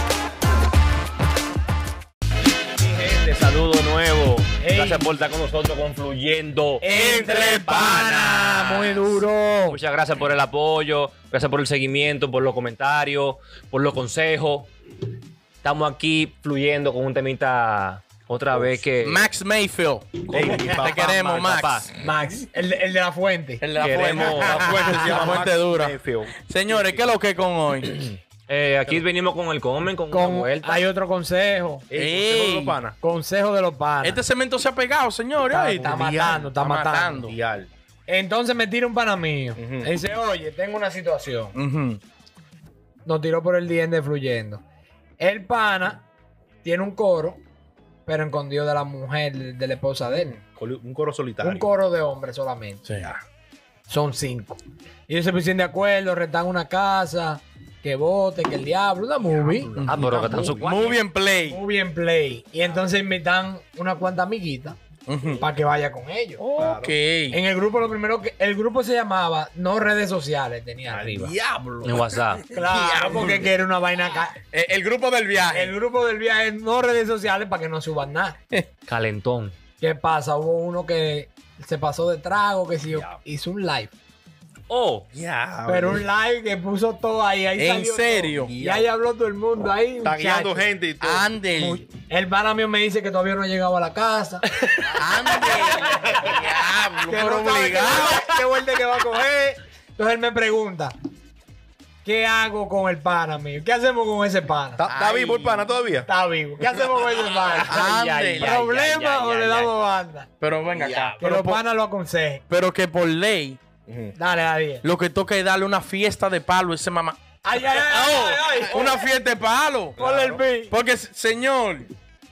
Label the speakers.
Speaker 1: Mi gente, saludo nuevo.
Speaker 2: Ey.
Speaker 1: Gracias por estar con nosotros confluyendo.
Speaker 2: Entre
Speaker 1: Panas.
Speaker 2: Muy duro.
Speaker 1: Muchas gracias por el apoyo, gracias por el seguimiento, por los comentarios, por los consejos. Estamos aquí fluyendo con un temita otra
Speaker 2: Pues,
Speaker 1: vez que...
Speaker 3: Max Mayfield. Te queremos, Max.
Speaker 2: Max, el, el de la fuente.
Speaker 3: El de la
Speaker 1: Queremos-
Speaker 3: fuente.
Speaker 1: la
Speaker 4: fuente se
Speaker 3: La
Speaker 4: llama
Speaker 3: fuente
Speaker 4: Max
Speaker 3: dura.
Speaker 4: Mayfield.
Speaker 3: Señores, ¿qué es lo que con hoy?
Speaker 1: Eh, aquí venimos con el comen, con, una
Speaker 2: Con,
Speaker 1: vuelta.
Speaker 2: hay otro consejo.
Speaker 4: Ey,
Speaker 3: Ey.
Speaker 4: ¿consejo de los panas?
Speaker 2: Consejo de los panas.
Speaker 3: Este cemento se ha pegado, señores.
Speaker 2: Está-
Speaker 3: ahí.
Speaker 2: está matando, está matando.
Speaker 4: Mundial.
Speaker 2: Entonces me tira un pana mío.
Speaker 4: Ujú.
Speaker 2: Dice, oye, tengo una situación.
Speaker 3: Ujú.
Speaker 2: Nos tiró por el diente fluyendo. El pana tiene un coro, pero escondido de la mujer, de la esposa de él.
Speaker 4: Col- Un coro solitario.
Speaker 2: Un coro de hombres solamente.
Speaker 3: Sí.
Speaker 2: Son cinco. Y ellos se pusieron de acuerdo, rentan una casa, que vote, que el diablo, una movie.
Speaker 1: Ah, pero que están su
Speaker 3: Muy bien play.
Speaker 2: Muy bien play. Y entonces invitan una cuanta amiguita
Speaker 3: Ujú.
Speaker 2: para que vaya con ellos.
Speaker 3: Ok.
Speaker 2: Oh, En el grupo, lo primero que. El grupo se llamaba No Redes Sociales, tenía arriba.
Speaker 4: Diablo.
Speaker 1: En WhatsApp.
Speaker 2: Claro, porque que era una vaina. ca-
Speaker 3: Eh, El grupo del viaje.
Speaker 2: El grupo del viaje No Redes Sociales para que no suban nada.
Speaker 1: Calentón.
Speaker 2: ¿Qué pasa? Hubo uno que se pasó de trago, que si hizo un live.
Speaker 1: Oh,
Speaker 4: Diablo.
Speaker 2: Pero un live que puso todo ahí. ahí
Speaker 3: ¿En
Speaker 2: salió todo.
Speaker 3: serio?
Speaker 2: Y ahí habló todo el mundo ahí.
Speaker 4: Está guiando
Speaker 2: muchacho.
Speaker 4: gente y todo.
Speaker 3: Andel.
Speaker 2: El pana mío me dice que todavía no ha llegado a la casa.
Speaker 3: Andel. Diablo.
Speaker 2: que
Speaker 3: Pero
Speaker 2: no sabe qué
Speaker 3: obligado.
Speaker 2: vuelta- qué vuelta que va a coger. Entonces él me pregunta, ¿qué hago con el pana mío? ¿Qué hacemos con ese pana?
Speaker 4: ¿Está, está
Speaker 3: Ay.
Speaker 4: vivo el pana todavía?
Speaker 2: Está vivo. ¿Qué hacemos con ese pana?
Speaker 3: Ay, ay, ay,
Speaker 2: ¿Problema
Speaker 1: ay,
Speaker 2: o
Speaker 1: ay,
Speaker 2: le
Speaker 1: ay,
Speaker 2: damos banda?
Speaker 3: Pero venga acá.
Speaker 2: Que los
Speaker 3: Pero, por-
Speaker 2: panas lo aconsejen.
Speaker 3: pero que por ley,
Speaker 4: Ujú.
Speaker 2: Dale, Daniel.
Speaker 3: lo que toca es darle una fiesta de palo a ese mamá.
Speaker 2: Ay, ay, ay,
Speaker 3: Oh.
Speaker 2: ay, ay, ay.
Speaker 3: Una fiesta de palo.
Speaker 2: Ponle el beat.
Speaker 3: Porque, s- señor.